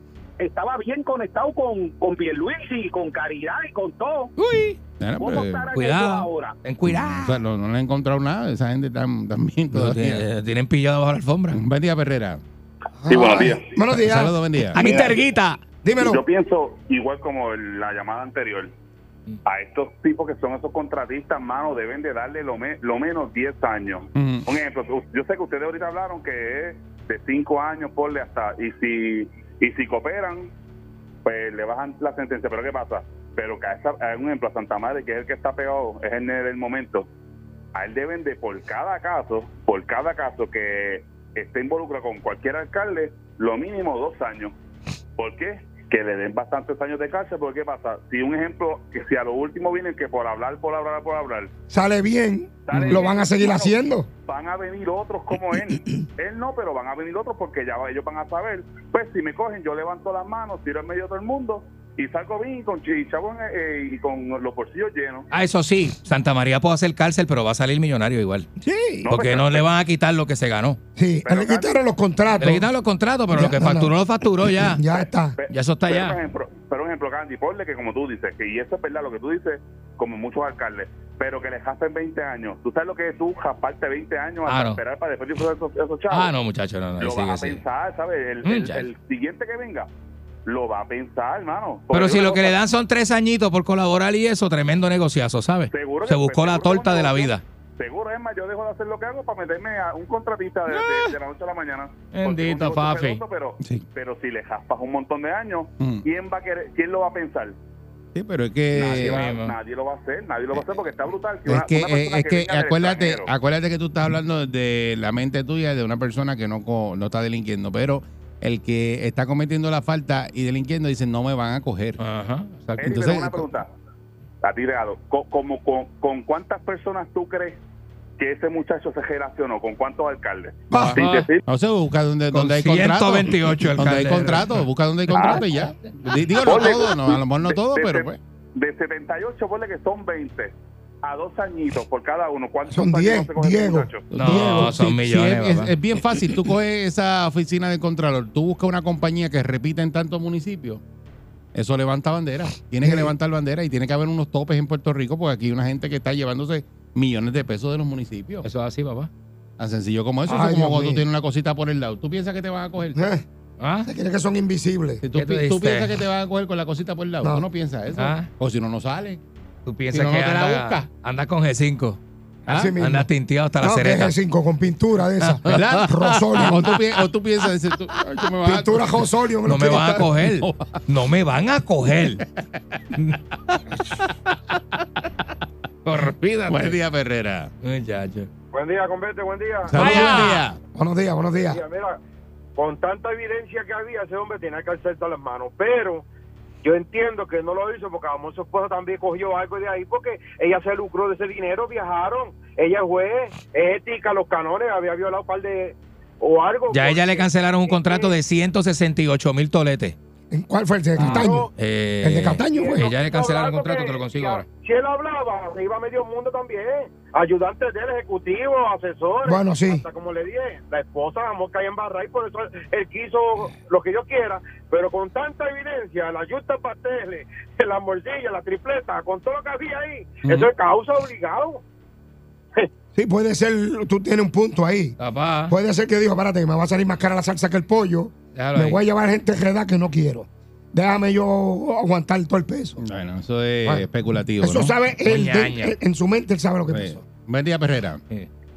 Estaba bien conectado con, con Pierluisi, con Caridad y con todo. Uy, Bueno, ¿Cómo pero- estarán cuidado. ellos ahora? ten Mm. o sea, cuidado. no, no le he encontrado nada. Esa gente tam- también Lo todavía. tienen- Tienen pillado bajo la alfombra. Mm. Buen día, Perrera. Sí, buenos días. Ay, Buenos días. Saludos, buen día. Aquí está Erguita. Yo Dímelo. pienso, igual como el- la llamada anterior, a estos tipos que son esos contratistas, mano, deben de darle lo, me- lo menos 10 años. Ujú. Un ejemplo, tú- yo sé que ustedes ahorita hablaron que es de 5 años, ponle hasta, y si, y si cooperan, pues le bajan la sentencia. Pero ¿qué pasa? Pero que a esa- a un ejemplo, a Santa Madre, que es el que está pegado, es el nene del momento, a él deben de por cada caso, por cada caso que esté involucrado con cualquier alcalde, lo mínimo dos años. ¿Por qué? Que le den bastantes años de cárcel, porque ¿qué pasa? Si un ejemplo, que si a lo último vienen que por hablar, por hablar, por hablar, Sale bien. Sale Lo bien. van a seguir Bueno, haciendo. van a venir otros como él. él no, pero van a venir otros porque ya ellos van a saber. Pues si me cogen, yo levanto las manos, tiro en medio de todo el mundo y salgo bien y con chichabón eh, y con los bolsillos llenos. Ah, eso sí, Santa María puede hacer cárcel, pero va a salir millonario igual. Sí. No, Porque pues, no le van a quitar lo que se ganó. Sí. Pero Le quitaron los contratos. Le quitaron los contratos, pero Ya, lo que no, no. facturó lo facturó ya. Ya está. Pe- Ya eso está pero ya. un ejemplo- pero un ejemplo, Candy, ponle que como tú dices, que, y eso es verdad lo que tú dices, como muchos alcaldes, pero que les hacen 20 años. ¿Tú sabes lo que es tú japarte 20 años Ah, a no. esperar para después disfrutar esos, esos chavos? Ah, no, muchacho, no, no. ahí lo sigue, vas a sigue. pensar, ¿sabes? El, Mm, el- ya. el siguiente que venga lo va a pensar, hermano. Pero Porque si una lo que cosa- le dan son tres añitos por colaborar y eso, tremendo negociazo, ¿sabes? Seguro Se que- buscó la seguro que torta de la no, vida. Seguro, es más, yo dejo de hacer lo que hago para meterme a un contratista de, de- de la noche a la mañana. Ah. Bendito, Porque es un negocio Fafi. sedoso, Pero, Sí. pero si le jaspas un montón de años, Mm. ¿quién va a querer, quién lo va a pensar? Sí, pero es nadie, que. va- mismo. nadie lo va a hacer, nadie lo va a hacer porque está brutal. Es una- que, una persona eh, es que venga del acuérdate, extranjero. acuérdate que tú estás hablando de la mente tuya de una persona que no, co- no está delinquiendo, pero el que está cometiendo la falta y delinquiendo dice no me van a coger. Ajá. Eli, pero Entonces, una pregunta. A ti, Regalo, co- como, con, ¿con cuántas personas tú crees que ese muchacho se relacionó? ¿Con cuántos alcaldes? Ah, Sin decir no sé, busca donde, Con donde hay contrato. 128 Donde hay alcaldes. contrato, busca donde hay contrato y ya. Di- Digo, no Ponle- todo, no, a lo mejor no de- todo, de- pero de- pues. De 78, ponle que son 20 a dos añitos por cada uno. ¿Cuántos Son años 10, se coge ese Diego. muchacho? No, son millones, es- es, papá. es bien fácil. Tú coges esa oficina del Contralor, tú buscas una compañía que repita en tantos municipios. Eso levanta bandera. Tiene que Sí. levantar bandera y tiene que haber unos topes en Puerto Rico porque aquí hay una gente que está llevándose millones de pesos de los municipios. Eso es así, papá. Tan sencillo como eso. Eso Ay, es como Dios cuando tú mío. tienes una cosita por el lado. ¿Tú piensas que te van a coger? Eh, ¿Ah? Se cree que son invisibles. Si tú, ¿Qué tú pi- tú dices? piensas que te van a coger con la cosita por el lado. No. Tú no piensas eso. Ah. O si no, no sale. ¿Tú piensas no, no que te la anda, buscas. anda con G5? ¿Ah? Así mismo. Andas tinteado hasta la No, que cereza. es 5 con pintura de esa. ¿Verdad? Rosolio. O tú, pi- o tú piensas, dices tú, "Ay, que me vas a Pintura Rosolio. No me quiero van a estar- coger. No me van a coger. Olvídate. Buen día, Ferrera. Muchacho. Buen día, converte, buen día. Saludos, Vaya. buen día. Buenos días, buenos días. Mira, mira, con tanta evidencia que había, ese hombre tenía que alzarse las manos, pero yo entiendo que no lo hizo porque vamos, su esposa también cogió algo de ahí porque ella se lucró de ese dinero, viajaron, ella es juez, es ética, los canones, había violado un par de... o algo. Ya a ella porque- le cancelaron Eh, un contrato de 168 mil toletes. ¿En ¿Cuál fue el de Castaño? Eh, El de Castaño, güey. Ella le cancelaron el Hablando contrato, que- te lo consigo que- ahora. Si él hablaba, se iba a medio mundo también. Ayudantes del ejecutivo, asesores. Bueno, sí. Hasta como le dije, la esposa vamos a en barra y por eso él quiso lo que yo quiera. Pero con tanta evidencia, la yuta pasteles, la morcilla, la tripleta, con todo lo que había ahí, eso es causa obligado. Sí, puede ser, tú tienes un punto ahí. Ah. Papá. Puede ser que dijo, espérate, me va a salir más cara la salsa que el pollo. Déjalo me ahí. voy a llevar gente redada que no quiero. Déjame yo aguantar todo el peso. Bueno, eso es Bueno, especulativo. Eso ¿no? sabe él, Ñaña, de- ña. él- en su mente él sabe lo que Sí. pasó. Buen día, Perrera. Ay,